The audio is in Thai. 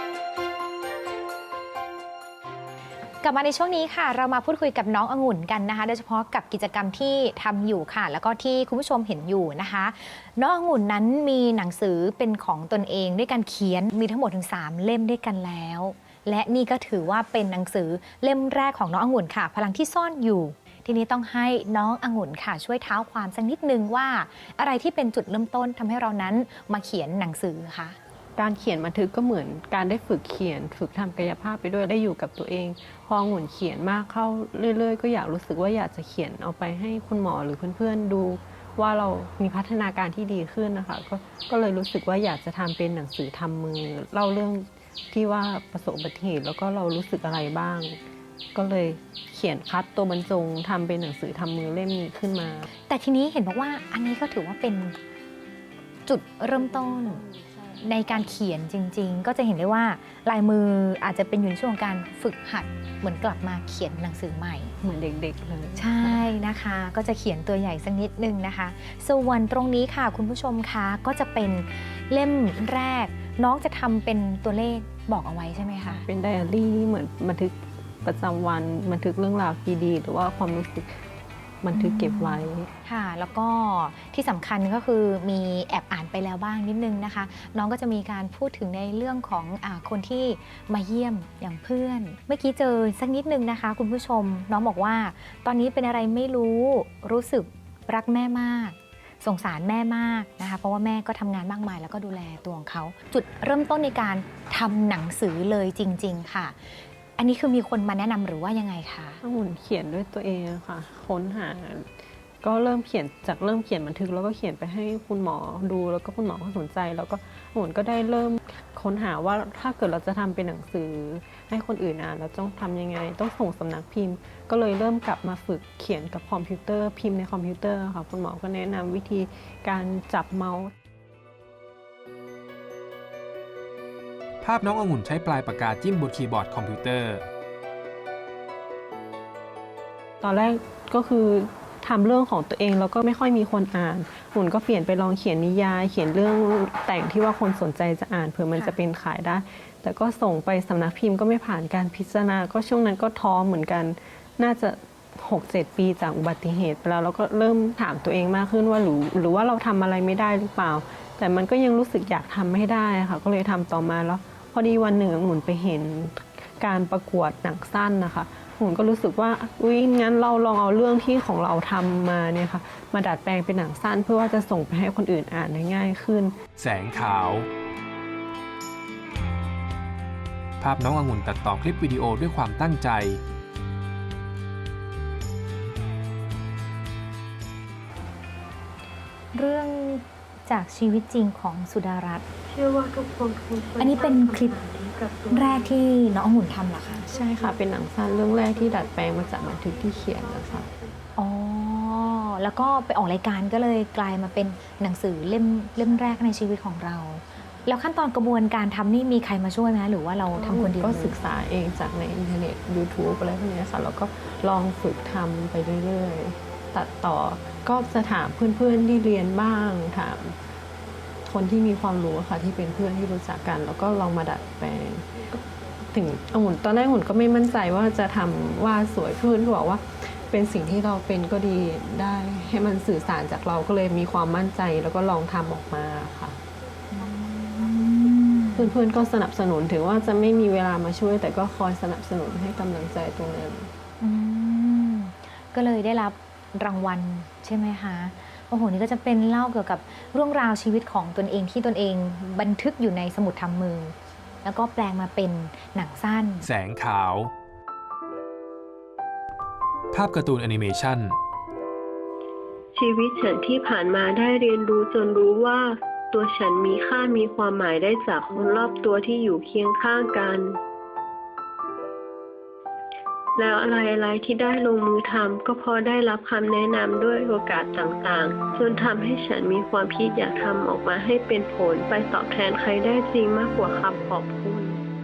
ลับมาในช่วงนี้ค่ะ เรามาพูดคุยกับน้ององุ่นกันนะคะ โดยเฉพาะกับกิจกรรมที่ทำอยู่ค่ะ แล้วก็ที่คุณผู้ชมเห็นอยู่นะคะ น้ององุ่นนั้นมีหนังสือเป็นของตนเองด้วยการเขียนมีทั้งหมดถึง 3 เล่มด้วยกันแล้ว และนี่ก็ถือว่าเป็นหนังสือเล่มแรกของน้ององุ่นค่ะ พลังที่ซ่อนอยู่ ทีนี้ต้องให้น้ององุ่นค่ะ ช่วยเท้าความสักนิดนึงว่า อะไรที่เป็นจุดเริ่มต้นทำให้เรานั้นมาเขียนหนังสือคะ การเขียนบันทึกก็เหมือนการได้ฝึกเขียน ฝึกทำกายภาพไปด้วยได้อยู่กับตัวเอง พอหงุ่นเขียนมากเข้าเรื่อย ๆ ก็อยากรู้สึกว่าอยากจะเขียนเอาไปให้คุณหมอหรือเพื่อนๆดู ว่าเรามีพัฒนาการที่ดีขึ้นนะคะกก็เลยรู้สึกว่าอยากจะทำเป็นหนังสือทำมือเล่าเรื่องที่ว่าประสบอุบัติเหตุแล้วก็เรารู้สึกอะไรบ้าง ก็เลยเขียนคัดตัวบรรจงทำเป็นหนังสือทำมือเล่มนี้ขึ้นมา แต่ทีนี้เห็นบอกว่าอันนี้ก็ถือว่าเป็นจุดเริ่มต้น ในการเขียนจริง ๆ ก็จะเห็นได้ว่าลายมืออาจจะเป็นอยู่ในช่วงของการฝึกหัดเหมือนกลับมาเขียนหนังสือใหม่ เหมือนเด็กๆเลยใช่นะคะ ก็จะเขียนตัวใหญ่สักนิดนึงนะคะ ส่วนตรงนี้ค่ะคุณผู้ชมคะก็จะเป็นเล่มแรก น้องจะทำเป็นตัวเลขบอกเอาไว้ใช่ไหมคะเป็นไดอารี่เหมือนบันทึกประจำวันบันทึกเรื่องราวดีๆหรือว่าความรู้สึก บันทึกเก็บไว้ ค่ะ แล้วก็ที่สำคัญก็คือมีแอบอ่านไปแล้วบ้างนิดนึงนะคะ น้องก็จะมีการพูดถึงในเรื่องของอคนที่มาเยี่ยมอย่างเพื่อน เมื่อกี้เจอสักนิดนึงนะคะ คุณผู้ชม น้องบอกว่า ตอนนี้เป็นอะไรไม่รู้รู้สึกรักแม่มากสงสารแม่มากนะคะ เพราะว่าแม่ก็ทำงานมากมาย แล้วก็ดูแลตัวของเขา จุดเริ่มต้นในการทำหนังสือเลยจริง ๆ ค่ะ อันนี้คือมีคนมาแนะนำหรือว่ายังไงคะ องุ่นเขียนด้วยตัวเองค่ะ ค้นหา ก็เริ่มเขียนจากเริ่มเขียนบันทึกแล้วก็เขียนไปให้คุณหมอดูแล้วก็คุณหมอก็สนใจ แล้วก็องุ่นก็ได้เริ่มค้นหาว่าถ้าเกิดเราจะทำเป็นหนังสือ ให้คนอื่นอ่านเราต้องทำยังไง ต้องส่งสำนักพิมพ์ ก็เลยเริ่มกลับมาฝึกเขียนกับคอมพิวเตอร์พิมพ์ในคอมพิวเตอร์ค่ะคุณหมอก็แนะนำวิธีการจับเมาส์ ภาพน้ององุ่นใช้ปลายปากกาจิ้มบนคีย์บอร์ดคอมพิวเตอร์ ตอนแรกก็คือทำเรื่องของตัวเองแล้วก็ไม่ค่อยมีคนอ่านหมุนก็เปลี่ยนไปลองเขียนนิยาย เขียนเรื่องแต่งที่ว่าคนสนใจจะอ่านเผื่อมันจะเป็นขายได้ แต่ก็ส่งไปสำนักพิมพ์ก็ไม่ผ่านการพิจารณา ก็ช่วงนั้นก็ท้อเหมือนกัน น่าจะ 6-7 ปีจากอุบัติเหตุไปแล้วเราก็เริ่มถามตัวเองมากขึ้นว่าหรือหรือว่าเราทำอะไรไม่ได้หรือเปล่า แต่มันก็ยังรู้สึกอยากทำให้ได้ค่ะ ก็เลยทำต่อมาแล้ว พอดีวันหนึ่งหมุนไปเห็นการประกวดหนังสั้นนะคะหมุนก็รู้สึกว่าอุ้ยงั้นเราลองเอาเรื่องที่ของเราทำมาเนี่ยค่ะมาดัดแปลงเป็นหนังสั้น เพื่อว่าจะส่งไปให้คนอื่นอ่านได้ง่ายขึ้น แสงขาว ภาพน้ององุ่นตัดต่อคลิปวิดีโอด้วยความตั้งใจเรื่อง จากชีวิตจริงของสุดารัตน์เชื่อว่าทุกคนคงอันนี้เป็นคลิปแรกที่น้ององุ่นทำเหรอคะใช่ค่ะเป็นหนังสั้นเรื่องแรกที่ดัดแปลงมาจากบันทึกที่เขียนนะคะอ๋อแล้วก็ไปออกรายการก็เลยกลายมาเป็นหนังสือเล่มเล่มแรกในชีวิตของเรา แล้วขั้นตอนกระบวนการทำนี่มีใครมาช่วยไหมหรือว่าเราทำคนเดียวก็เลยศึกษาเองจากในอินเทอร์เน็ต YouTube อะไรพวกนี้ค่ะแล้วก็ลองฝึกทำไปเรื่อยๆ ตัดต่อ ก็จะถามเพื่อนๆที่เรียนบ้างถามคนที่มีความรู้ค่ะที่เป็นเพื่อนที่รู้จักกัน แล้วก็ลองมาดัดแปลงถึงองุ่นตอนแรกองุ่นก็ไม่มั่นใจว่าจะทำว่าสวยเพื่อนก็บอกว่า เป็นสิ่งที่เราเป็นก็ดีได้ให้มันสื่อสารจากเราก็เลยมีความมั่นใจแล้วก็ลองทำออกมาค่ะเพื่อนๆก็สนับสนุนถึงว่าจะไม่มีเวลามาช่วย แต่ก็คอยสนับสนุนให้กำลังใจตรงนั้นก็เลยได้รับ รางวัลใช่ไหมคะโอ้โหนี่ก็จะเป็นเล่าเกี่ยวกับเรื่องราวชีวิตของตนเองที่ตนเองบันทึกอยู่ในสมุดทำมือ แล้วก็แปลงมาเป็นหนังสั้น แสงขาว ภาพการ์ตูนแอนิเมชันชีวิตฉันที่ผ่านมาได้เรียนรู้จนรู้ว่า ตัวฉันมีค่ามีความหมายได้จากคนรอบตัวที่อยู่เคียงข้างกัน แล้วอะไรๆที่ได้ลงมือทำก็พอได้รับคำแนะนำด้วยโอกาสต่างๆ จนทำให้ฉันมีความคิดอยากทำออกมาให้เป็นผลไปตอบแทนใครได้จริงมากกว่าคำขอบคุณ